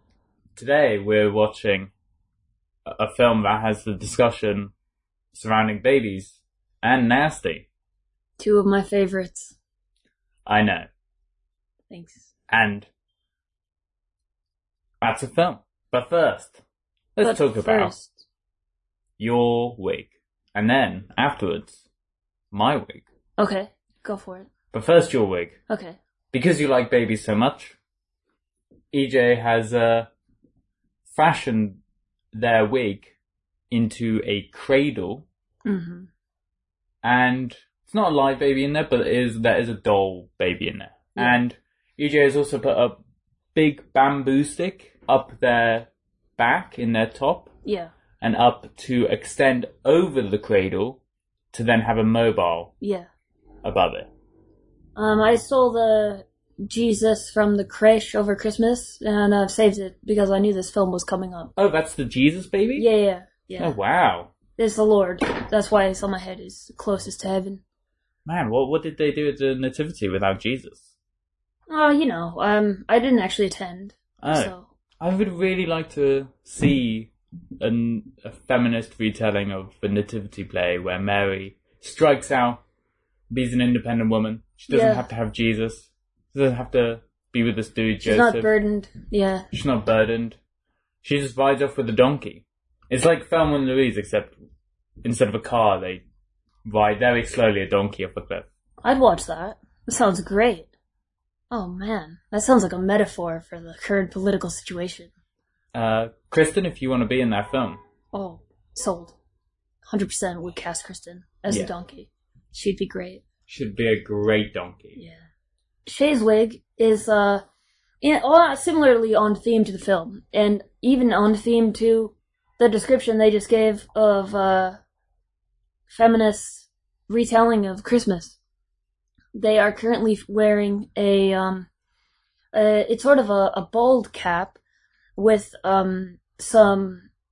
Today we're watching a a film that has the discussion surrounding babies and nasty. Two of my favorites. I know. Thanks. And that's a film. But first, let's But talk about first- your week. And then afterwards, my week. Okay, go for it. But first your week. Okay. Because you like babies so much, EJ has uh, fashioned their wig into a cradle, hmm and it's not a live baby in there, but it is there is a doll baby in there. Yeah. And EJ has also put a big bamboo stick up their back in their top Yeah. and up to extend over the cradle to then have a mobile Yeah. above it. Um, I stole the Jesus from the creche over Christmas, and I've saved it because I knew this film was coming up. Oh, that's the Jesus baby? Yeah, yeah, yeah. Oh, wow. It's the Lord. That's why it's on my head. It's closest to heaven. Man, what what did they do at the nativity without Jesus? Oh, you know, um, I didn't actually attend, Oh, so I would really like to see an, a feminist retelling of the nativity play where Mary strikes out, be's an independent woman. She doesn't Yeah. have to have Jesus. She doesn't have to be with this dude she's Joseph. not burdened. Yeah, She's not burdened. She just rides off with a donkey. It's like Thelma and Louise, except instead of a car, they ride very slowly a donkey up a cliff. I'd watch that. That sounds great. Oh man, that sounds like a metaphor for the current political situation. Uh, Kristen, if you want to be in that film, Oh, sold. 100% would cast Kristen as Yeah. a donkey. She'd be great. should be a great donkey. Yeah. Shay's wig is, uh, in, uh, similarly on theme to the film, and even on theme to the description they just gave of, uh, feminist retelling of Christmas. They are currently wearing a, um, uh, it's sort of a, a bald cap with, um, some